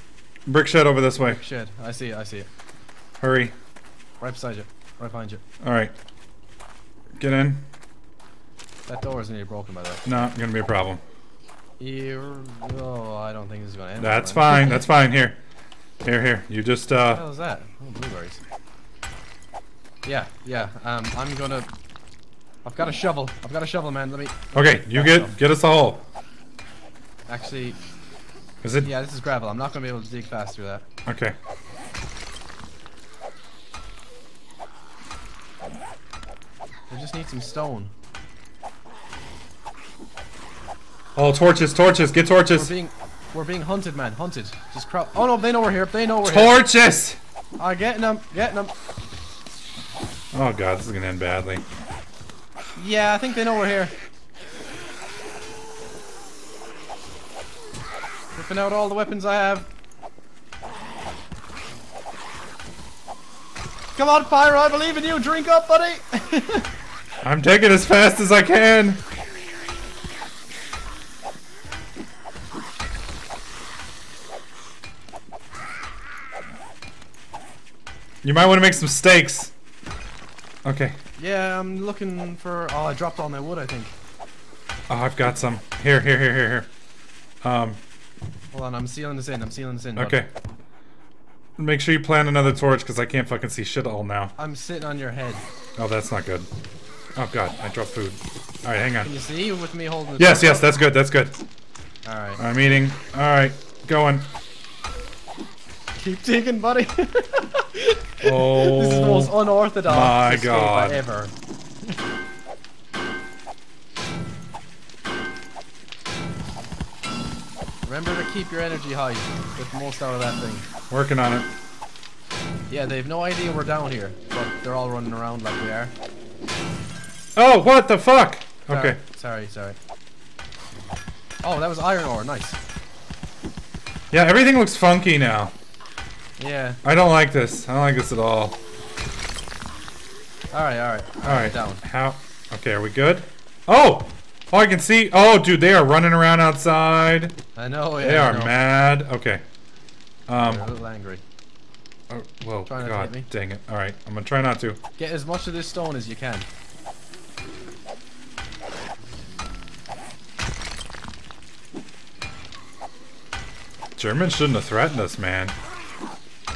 Brick shed over this way. Shit, I see it, I see it. Hurry. Right beside you. Right behind you. Alright. Get in. That door is nearly broken by the way. Not gonna be a problem. You're, oh, I don't think this is gonna end. That's well, fine. That's fine. Here. Here, here. You just, What the uh... hell is that? Oh, blueberries. Yeah, yeah. Um, I'm gonna. I've got a shovel. I've got a shovel, man. Let me. Okay, you get, get us a hole. Actually, Is it? yeah, this is gravel. I'm not gonna be able to dig fast through that. Okay. I just need some stone. Oh, torches, torches. Get torches. We're torches. being, we're being hunted, man. Hunted. Just crowd. Oh no, they know we're here. They know we're here. Torches! I'm getting them. Getting them. Oh god, this is gonna end badly. Yeah, I think they know we're here. Ripping out all the weapons I have. Come on, Pyro, I believe in you. Drink up, buddy. I'm taking as fast as I can. You might want to make some steaks. Okay. yeah, I'm looking for. Oh, I dropped all my wood. I think. Oh, I've got some. Here, here, here, here, here. Um, Hold on, I'm sealing this in. I'm sealing this in. bud. okay. Make sure you plant another torch because I can't fucking see shit all now. I'm sitting on your head. Oh, that's not good. Oh god, I dropped food. Alright, hang on. Can you see with me holding the Yes, yes, that's good, that's good. All right. I'm eating. Alright, going. Keep digging, buddy. Oh. this is the most unorthodox my escape God. ever. Remember to keep your energy high. Get the most out of that thing. Working on it. Yeah, they have no idea we're down here, but they're all running around like we are. Oh, what the fuck? Sorry, Okay. Sorry, sorry. Oh, that was iron ore. Nice. Yeah, everything looks funky now. Yeah. I don't like this. I don't like this at all. All right, all right. Alright. Down. How? Okay, are we good? Oh! Oh, I can see. Oh, dude, they are running around outside. I know. Yeah. They I are know. mad. Okay. They're a Um. little angry. Oh, whoa, Try to God, hit me. dang it. Alright, I'm gonna try not to. Get as much of this stone as you can. German shouldn't have threatened us, man.